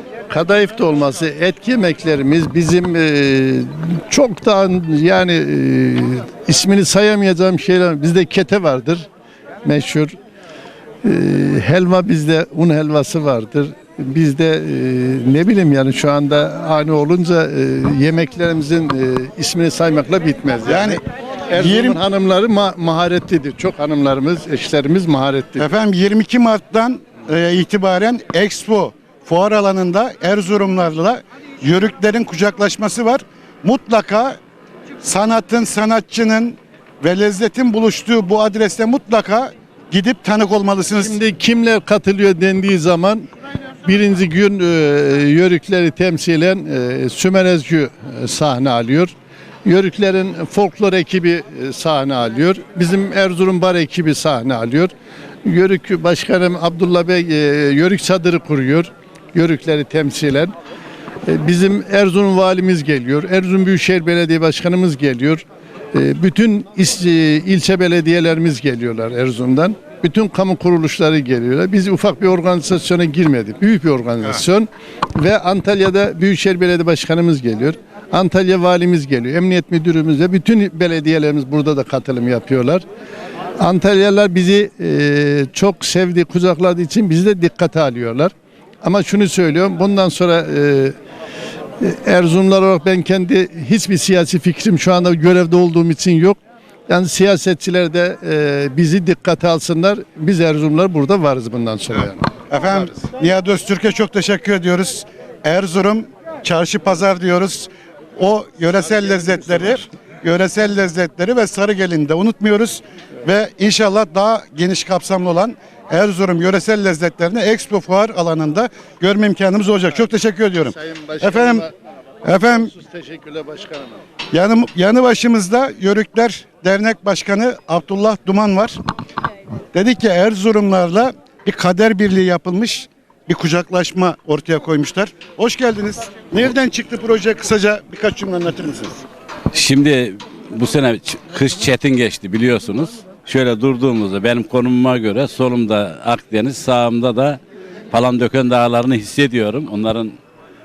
Kadayıf dolması, et yemeklerimiz bizim e, çoktan yani e, ismini sayamayacağım şeyler. Bizde kete vardır meşhur. E, helva bizde un helvası vardır. Bizde e, ne bileyim yani şu anda ani olunca e, yemeklerimizin e, ismini saymakla bitmez. Yani, Erzurum'un yirmi- hanımları ma- maharetlidir. Çok hanımlarımız, eşlerimiz maharetlidir. Efendim 22 Mart'tan e, itibaren Expo fuar alanında Erzurumlarla yörüklerin kucaklaşması var. Mutlaka sanatın, sanatçının ve lezzetin buluştuğu bu adreste mutlaka gidip tanık olmalısınız. Şimdi kimler katılıyor dendiği zaman birinci gün e, Yörükleri temsilen e, Sümer Ezgü e, sahne alıyor. Yörüklerin folklor ekibi e, sahne alıyor. Bizim Erzurum Bar ekibi sahne alıyor. Yörük Başkanım Abdullah Bey e, Yörük çadırı kuruyor. Yörükleri temsilen. E, Bizim Erzurum valimiz geliyor. Erzurum Büyükşehir Belediye Başkanımız geliyor. E, Bütün e, ilçe belediyelerimiz geliyorlar Erzurum'dan. Bütün kamu kuruluşları geliyorlar. Biz ufak bir organizasyona girmedik. Büyük bir organizasyon. Ve Antalya'da Büyükşehir Belediye Başkanımız geliyor. Antalya valimiz geliyor. Emniyet müdürümüz ve bütün belediyelerimiz burada da katılım yapıyorlar. Antalyalılar bizi e, çok sevdi, kucakladığı için bizi de dikkate alıyorlar. Ama şunu söylüyorum, bundan sonra e, Erzurumlar olarak ben kendi hiçbir siyasi fikrim şu anda görevde olduğum için yok. Yani siyasetçiler de e, bizi dikkate alsınlar. Biz Erzurumlar burada varız bundan sonra yani. Efendim Nihat Öztürk'e çok teşekkür ediyoruz. Erzurum çarşı pazar diyoruz. O yöresel lezzetleri, yöresel lezzetleri ve Sarıgelin'i de unutmuyoruz. Ve inşallah daha geniş kapsamlı olan Erzurum yöresel lezzetlerini Expo Fuar alanında görme imkanımız olacak. Çok teşekkür ediyorum. Efendim, efendim teşekkürler başkanım. Yanı, yanı başımızda Yörükler Dernek Başkanı Abdullah Duman var. Dedi ki Erzurumlarla bir kader birliği yapılmış, bir kucaklaşma ortaya koymuşlar. Hoş geldiniz. Nereden çıktı proje? Kısaca birkaç cümle anlatır mısınız? Şimdi bu sene kış çetin geçti biliyorsunuz. Şöyle durduğumuzda benim konumuma göre solumda Akdeniz, sağımda da Palandöken dağlarını hissediyorum. Onların